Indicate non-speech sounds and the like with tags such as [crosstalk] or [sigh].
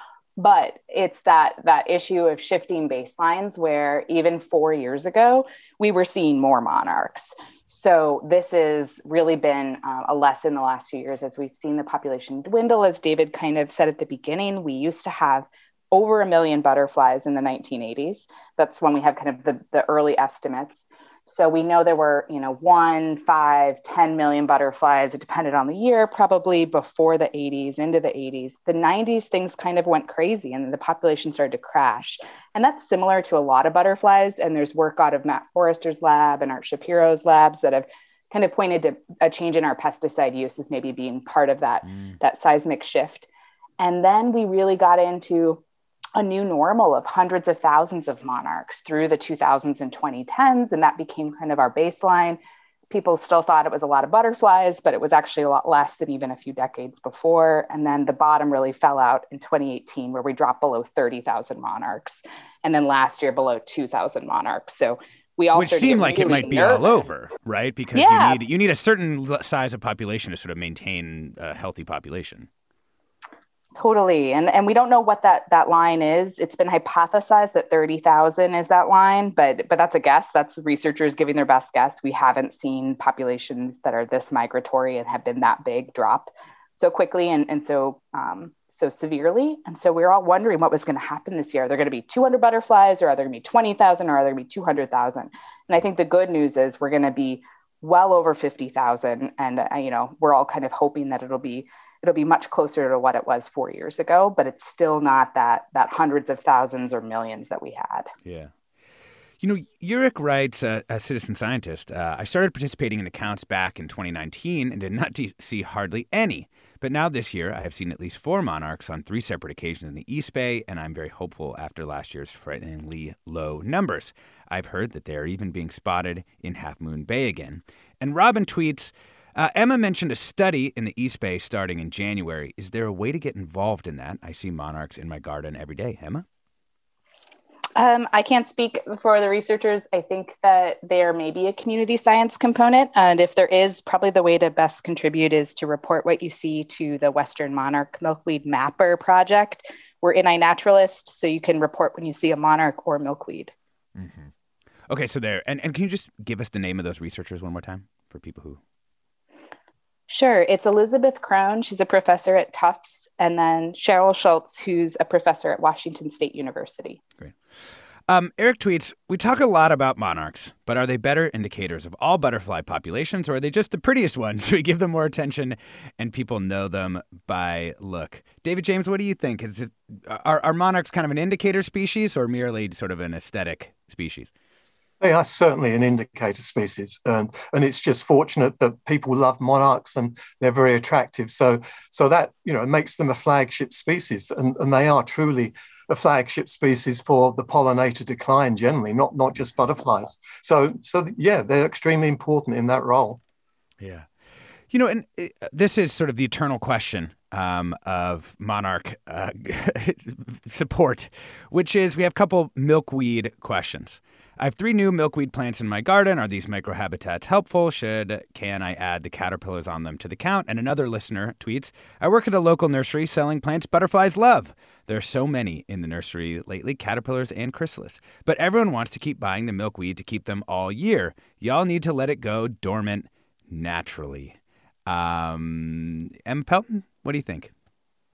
but it's that that issue of shifting baselines where even 4 years ago we were seeing more monarchs. So this has really been uh, a lesson the last few years as we've seen the population dwindle. As David kind of said at the beginning, we used to have over a million butterflies in the 1980s. That's when we have kind of the, the early estimates. So we know there were, you know, one, five, 10 million butterflies. It depended on the year, probably before the 80s, into the 80s. The 90s, things kind of went crazy and the population started to crash. And that's similar to a lot of butterflies. And there's work out of Matt Forister's lab and Art Shapiro's labs that have kind of pointed to a change in our pesticide use as maybe being part of that, mm. that seismic shift. And then we really got into a new normal of hundreds of thousands of monarchs through the 2000s and 2010s. And that became kind of our baseline. People still thought it was a lot of butterflies, but it was actually a lot less than even a few decades before. And then the bottom really fell out in 2018, where we dropped below 30,000 monarchs. And then last year, below 2,000 monarchs. So we all which seemed like really it might be nervous. all over, right? Because Yeah. you need you need a certain size of population to sort of maintain a healthy population. Totally. And and we don't know what that that line is. It's been hypothesized that 30,000 is that line, but but that's a guess. That's researchers giving their best guess. We haven't seen populations that are this migratory and have been that big drop so quickly and, and so um, so severely. And so we are all wondering what was going to happen this year. Are there going to be 200 butterflies or are there going to be 20,000 or are there going to be 200,000? And I think the good news is we're going to be well over 50,000 and uh, you know, we're all kind of hoping that it'll be it'll be much closer to what it was four years ago, but it's still not that that hundreds of thousands or millions that we had. Yeah. You know, Uric writes, uh, a citizen scientist, uh, I started participating in accounts back in 2019 and did not de- see hardly any. But now this year, I have seen at least four monarchs on three separate occasions in the East Bay, and I'm very hopeful after last year's frighteningly low numbers. I've heard that they are even being spotted in Half Moon Bay again. And Robin tweets, uh, Emma mentioned a study in the East Bay starting in January. Is there a way to get involved in that? I see monarchs in my garden every day. Emma? Um, I can't speak for the researchers. I think that there may be a community science component. And if there is, probably the way to best contribute is to report what you see to the Western Monarch Milkweed Mapper project. We're in iNaturalist, so you can report when you see a monarch or milkweed. Mm-hmm. Okay, so there. And, and can you just give us the name of those researchers one more time for people who Sure. It's Elizabeth Crone. She's a professor at Tufts. And then Cheryl Schultz, who's a professor at Washington State University. Great. Um, Eric tweets, We talk a lot about monarchs, but are they better indicators of all butterfly populations, or are they just the prettiest ones? [laughs] We give them more attention and people know them by look. David James, what do you think? Is it, are, are monarchs kind of an indicator species or merely sort of an aesthetic species? They are certainly an indicator species, um, and it's just fortunate that people love monarchs and they're very attractive. So, so that you know makes them a flagship species, and, and they are truly a flagship species for the pollinator decline generally, not not just butterflies. So, so yeah, they're extremely important in that role. Yeah, you know, and uh, this is sort of the eternal question um, of monarch uh, [laughs] support, which is we have a couple milkweed questions. I have three new milkweed plants in my garden. Are these microhabitats helpful? Should can I add the caterpillars on them to the count? And another listener tweets, I work at a local nursery selling plants butterflies love. There are so many in the nursery lately, caterpillars and chrysalis. But everyone wants to keep buying the milkweed to keep them all year. Y'all need to let it go dormant naturally. Um, Emma Pelton, what do you think?